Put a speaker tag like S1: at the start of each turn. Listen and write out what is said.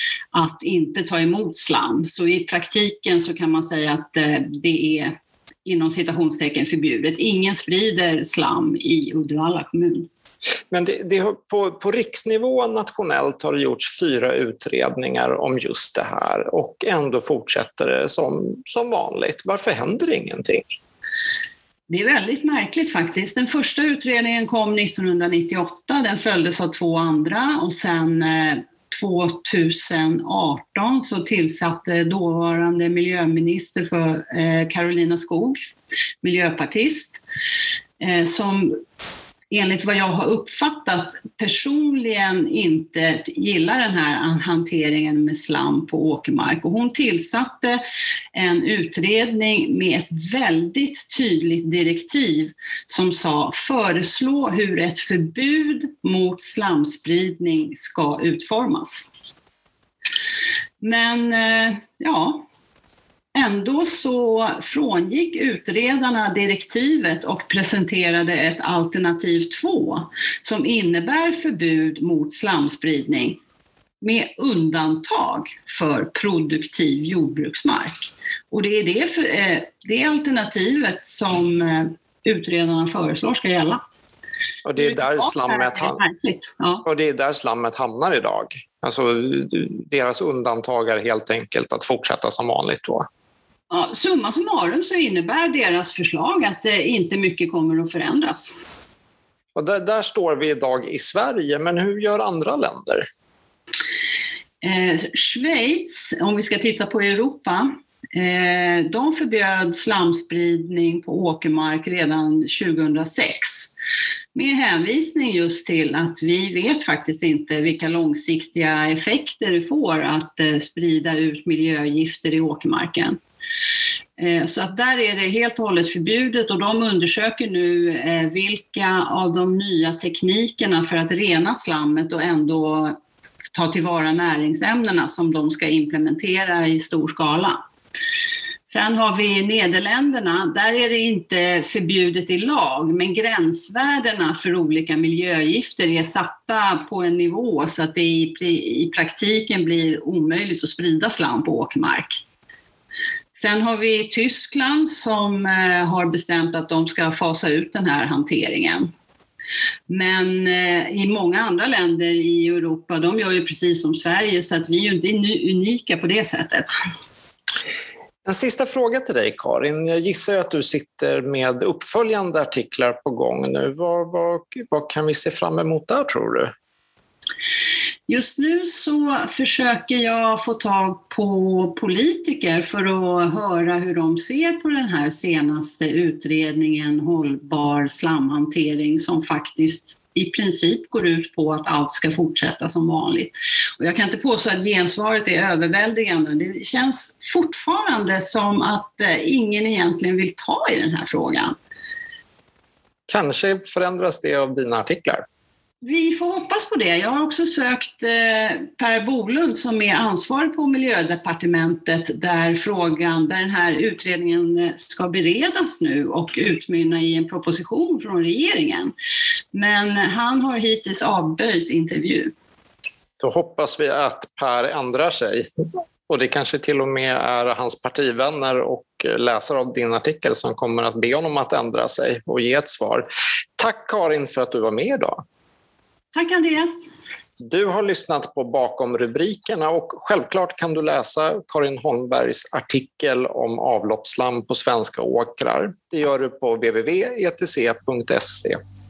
S1: att inte ta emot slam. Så i praktiken så kan man säga att eh, det är inom citationstecken förbjudet. Ingen sprider slam i Uddevalla kommun.
S2: Men det, det, på, på riksnivå nationellt har det gjorts fyra utredningar om just det här och ändå fortsätter det som, som vanligt. Varför händer ingenting?
S1: Det är väldigt märkligt faktiskt. Den första utredningen kom 1998, den följdes av två andra och sen eh, 2018 så tillsatte dåvarande miljöminister för eh, Carolina Skog, miljöpartist, eh, som enligt vad jag har uppfattat personligen inte gillar den här hanteringen med slam på åkermark. Och hon tillsatte en utredning med ett väldigt tydligt direktiv som sa föreslå hur ett förbud mot slamspridning ska utformas. Men eh, ja, Ändå så frångick utredarna direktivet och presenterade ett alternativ 2 som innebär förbud mot slamspridning med undantag för produktiv jordbruksmark. Och det är det, för, eh, det alternativet som eh, utredarna föreslår ska gälla.
S2: Och det är där slammet, ja. och det är där slammet hamnar idag. Alltså, deras undantag är helt enkelt att fortsätta som vanligt. Då.
S1: Ja, summa summarum så innebär deras förslag att det inte mycket kommer att förändras.
S2: Och där, där står vi idag i Sverige, men hur gör andra länder?
S1: Eh, Schweiz, om vi ska titta på Europa, eh, de förbjöd slamspridning på åkermark redan 2006 med hänvisning just till att vi vet faktiskt inte vilka långsiktiga effekter det får att eh, sprida ut miljögifter i åkermarken. Eh, så att där är det helt och hållet förbjudet och de undersöker nu eh, vilka av de nya teknikerna för att rena slammet och ändå ta tillvara näringsämnena som de ska implementera i stor skala. Sen har vi Nederländerna, där är det inte förbjudet i lag, men gränsvärdena för olika miljögifter är satta på en nivå så att det i, praktiken blir omöjligt att sprida slam på åkermark. Sen har vi Tyskland som eh, har bestämt att de ska fasa ut den här hanteringen. Men eh, i många andra länder i Europa, de gör ju precis som Sverige, så att vi är ju inte unika på det sättet.
S2: En sista fråga till dig, Karin. Jag gissar att du sitter med uppföljande artiklar på gång nu. Vad, vad, vad kan vi se fram emot där, tror du?
S1: Just nu så försöker jag få tag på politiker för att höra hur de ser på den här senaste utredningen Hållbar slamhantering som faktiskt i princip går ut på att allt ska fortsätta som vanligt. Och jag kan inte påstå att gensvaret är överväldigande. Det känns fortfarande som att eh, ingen egentligen vill ta i den här frågan.
S2: Kanske förändras det av dina artiklar?
S1: Vi får hoppas på det. Jag har också sökt eh, Per Bolund som är ansvarig på miljödepartementet där frågan, där den här utredningen eh, ska beredas nu och utmynna i en proposition från regeringen. Men han har hittills avböjt intervju.
S2: Då hoppas vi att Per ändrar sig. Och det kanske till och med är hans partivänner och läsare av din artikel som kommer att be honom att ändra sig och ge ett svar. Tack Karin för att du var med idag.
S1: Tack Andreas.
S2: Du har lyssnat på Bakom rubrikerna och självklart kan du läsa Karin Holmbergs artikel om avloppsslam på svenska åkrar. Det gör du på www.etc.se.